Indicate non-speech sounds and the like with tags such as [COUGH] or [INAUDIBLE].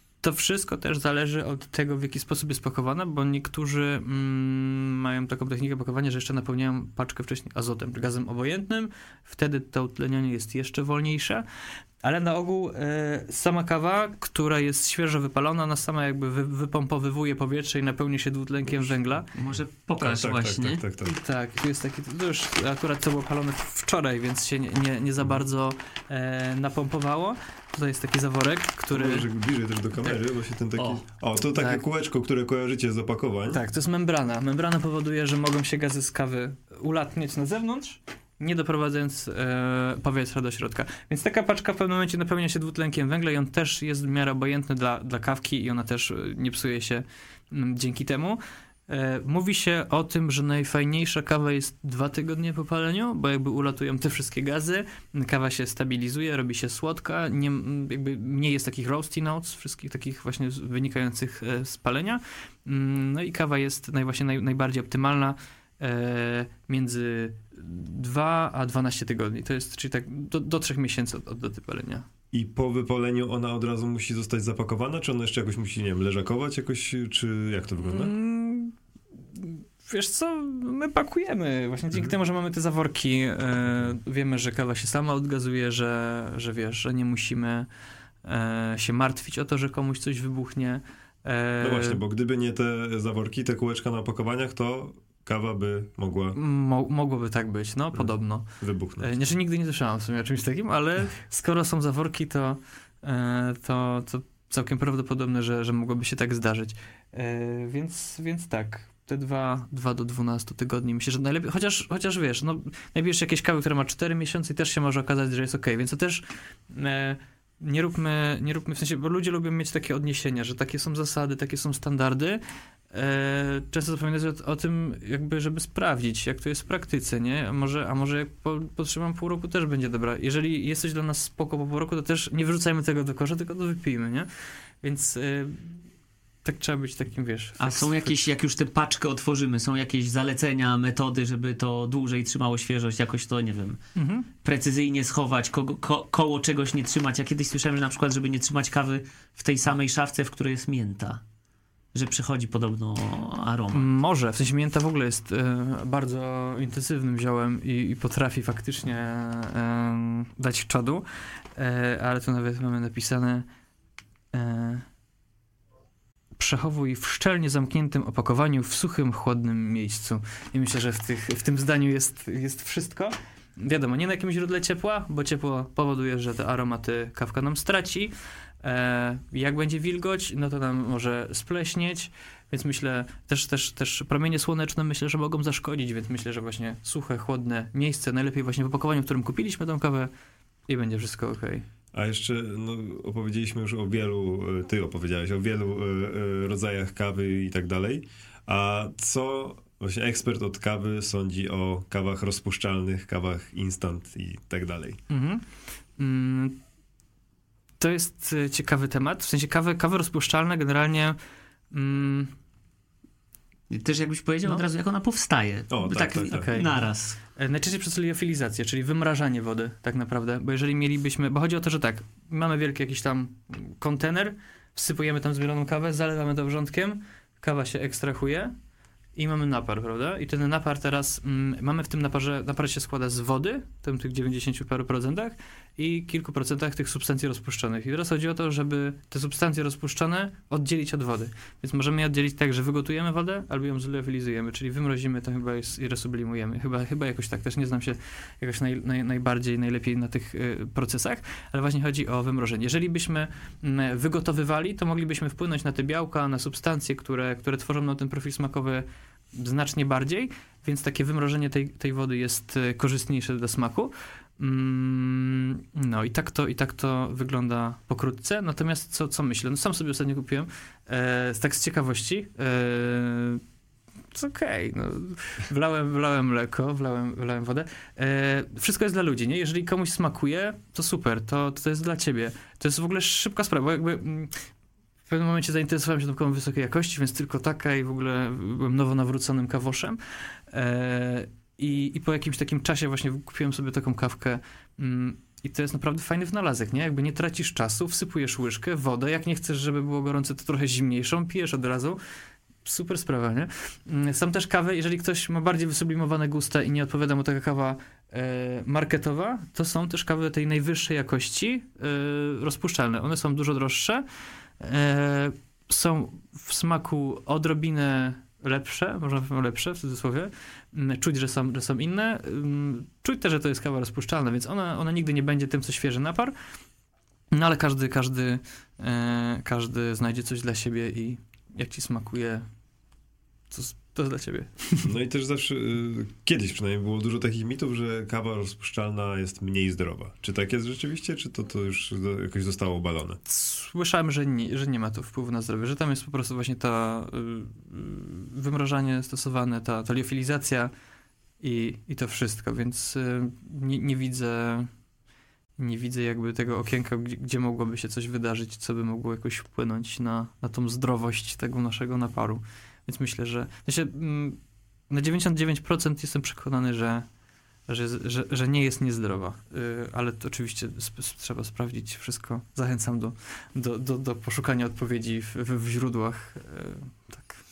To wszystko też zależy od tego, w jaki sposób jest pakowana, bo niektórzy mm, mają taką technikę pakowania, że jeszcze napełniają paczkę wcześniej azotem, gazem obojętnym. Wtedy to utlenianie jest jeszcze wolniejsze. Ale na ogół e, sama kawa, która jest świeżo wypalona, ona sama jakby wy, wypompowywuje powietrze i napełni się dwutlenkiem węgla. Może pokaż właśnie. tak, tak, tak. Tak, tu jest taki, to już akurat to było palone wczoraj, więc się nie, nie, nie za bardzo e, napompowało. Tutaj jest taki zaworek, który... Może bliżej też do kamery, właśnie ten taki... O. O, to takie Tak. kółeczko, które kojarzycie z opakowań. Tak, to jest membrana. Membrana powoduje, że mogą się gazy z kawy ulatniać na zewnątrz, nie doprowadzając e, powietrza do środka. Więc taka paczka w pewnym momencie napełnia się dwutlenkiem węgla i on też jest w miarę obojętny dla, dla kawki i ona też e, nie psuje się mm, dzięki temu. E, Mówi się o tym, że najfajniejsza kawa jest dwa tygodnie po paleniu, bo jakby ulatują te wszystkie gazy, kawa się stabilizuje, robi się słodka, nie, m, jakby nie jest takich roasty notes, wszystkich takich właśnie wynikających e, z palenia. Mm, No i kawa jest naj, właśnie naj, najbardziej optymalna e, między 2 a 12 tygodni. To jest, czyli tak do, do 3 miesięcy od, od daty palenia. I po wypaleniu ona od razu musi zostać zapakowana, czy ona jeszcze jakoś musi, nie wiem, leżakować jakoś, czy jak to wygląda? Mm, Wiesz co, my pakujemy. Właśnie dzięki Mhm. temu, że mamy te zaworki, e, wiemy, że kawa się sama odgazuje, że, że wiesz, że nie musimy e, się martwić o to, że komuś coś wybuchnie. E, No właśnie, bo gdyby nie te zaworki, te kółeczka na opakowaniach, to kawa by mogła Mo, mogłoby tak być, no, podobno. wybuchnąć. E, Znaczy nigdy nie słyszałem w sumie o czymś takim, ale skoro są zaworki, to, e, to, to całkiem prawdopodobne, że, że mogłoby się tak zdarzyć. E, Więc, więc tak, te 2, 2 do 12 tygodni myślę, że najlepiej, chociaż, chociaż wiesz, no najpierw jakieś kawy, która ma 4 miesiące i też się może okazać, że jest ok, więc to też e, nie róbmy, nie róbmy w sensie, bo ludzie lubią mieć takie odniesienia, że takie są zasady, takie są standardy. E, często zapominać o, o tym, jakby, żeby sprawdzić, jak to jest w praktyce, nie? A może, a może jak po, potrzymam pół roku, też będzie dobra. Jeżeli jest coś dla nas spoko po pół roku, to też nie wyrzucajmy tego do kosza, tylko to wypijmy, nie? Więc e, tak trzeba być takim, wiesz... A są jakieś, jak już tę paczkę otworzymy, są jakieś zalecenia, metody, żeby to dłużej trzymało świeżość, jakoś to, nie wiem, Mhm. precyzyjnie schować, ko ko koło czegoś nie trzymać. Ja kiedyś słyszałem, że na przykład, żeby nie trzymać kawy w tej samej szafce, w której jest mięta. Że przychodzi podobno aromat. Może, w sensie mięta w ogóle jest e, bardzo intensywnym ziołem i, i potrafi faktycznie e, dać czadu, e, ale tu nawet mamy napisane przechowuj w szczelnie zamkniętym opakowaniu w suchym, chłodnym miejscu. I myślę, że w, tych, w tym zdaniu jest, jest wszystko. Wiadomo, nie na jakimś źródle ciepła, bo ciepło powoduje, że te aromaty kawka nam straci. E, jak będzie wilgoć, no to nam może spleśnieć, więc myślę, też, też, też promienie słoneczne myślę, że mogą zaszkodzić, więc myślę, że właśnie suche, chłodne miejsce, najlepiej właśnie w opakowaniu, w którym kupiliśmy tą kawę i będzie wszystko ok. A jeszcze no, opowiedzieliśmy już o wielu, e, ty opowiedziałeś o wielu e, rodzajach kawy i tak dalej. A co właśnie ekspert od kawy sądzi o kawach rozpuszczalnych, kawach instant i tak dalej? Mhm. Mm, to jest e, ciekawy temat, w sensie kawy, kawy rozpuszczalne generalnie mm, Też jakbyś powiedział No. od razu, jak ona powstaje. O, tak, tak, tak. Okej. naraz. E, Najczęściej przez liofilizację, czyli wymrażanie wody, tak naprawdę. Bo jeżeli mielibyśmy. Bo chodzi o to, że tak, mamy wielki jakiś tam kontener, wsypujemy tam zmieloną kawę, zalewamy to wrzątkiem, kawa się ekstrahuje i mamy napar, prawda? I ten napar teraz. Mm, mamy w tym naparze. Napar się składa z wody, tym tych 90 paru procentach, i kilku procentach tych substancji rozpuszczonych. I teraz chodzi o to, żeby te substancje rozpuszczone oddzielić od wody. Więc możemy je oddzielić tak, że wygotujemy wodę, albo ją zleofilizujemy, czyli wymrozimy to chyba i resublimujemy. Chyba, chyba jakoś tak, też nie znam się jakoś naj, naj, najbardziej, najlepiej na tych y, procesach, ale właśnie chodzi o wymrożenie. Jeżeli byśmy mm, wygotowywali, to moglibyśmy wpłynąć na te białka, na substancje, które, które tworzą nam ten profil smakowy znacznie bardziej, więc takie wymrożenie tej, tej wody jest y, korzystniejsze dla smaku. Mm, No i tak to, i tak to wygląda pokrótce. Natomiast co, co myślę? No sam sobie ostatnio kupiłem, e, tak z ciekawości. E, okej, no. wlałem, wlałem mleko, wlałem, wlałem wodę. E, wszystko jest dla ludzi, nie? Jeżeli komuś smakuje, to super, to, to jest dla ciebie. To jest w ogóle szybka sprawa, jakby mm, w pewnym momencie zainteresowałem się kawą wysokiej jakości, więc tylko taka i w ogóle byłem nowo nawróconym kawoszem. E, i, I po jakimś takim czasie właśnie kupiłem sobie taką kawkę mm, i to jest naprawdę fajny wynalazek, nie? Jakby nie tracisz czasu, wsypujesz łyżkę, wodę, jak nie chcesz, żeby było gorące, to trochę zimniejszą, pijesz od razu. Super sprawa, nie? Mm, Są też kawy, jeżeli ktoś ma bardziej wysublimowane gusta i nie odpowiada mu taka kawa e, marketowa, to są też kawy tej najwyższej jakości e, rozpuszczalne. One są dużo droższe, e, są w smaku odrobinę lepsze, można powiedzieć lepsze w cudzysłowie, czuć, że są, że są inne, Mm, czuć też, że to jest kawa rozpuszczalna, więc ona, ona nigdy nie będzie tym, co świeży napar, no ale każdy, każdy, e, każdy znajdzie coś dla siebie i jak ci smakuje, to, to jest dla ciebie. [LAUGHS] No i też zawsze, y, kiedyś przynajmniej było dużo takich mitów, że kawa rozpuszczalna jest mniej zdrowa. Czy tak jest rzeczywiście, czy to, to już jakoś zostało obalone? Słyszałem, że nie, że nie ma to wpływu na zdrowie, że tam jest po prostu właśnie ta y, y, wymrażanie stosowane, ta, ta liofilizacja i, i to wszystko, więc y, nie, nie widzę nie widzę jakby tego okienka, gdzie, gdzie mogłoby się coś wydarzyć, co by mogło jakoś wpłynąć na, na tą zdrowość tego naszego naparu. Więc myślę, że mm, na 99% jestem przekonany, że, że, że, że nie jest niezdrowa. Y, ale to oczywiście sp- trzeba sprawdzić wszystko. Zachęcam do, do, do, do poszukania odpowiedzi w, w, w źródłach. Y, tak.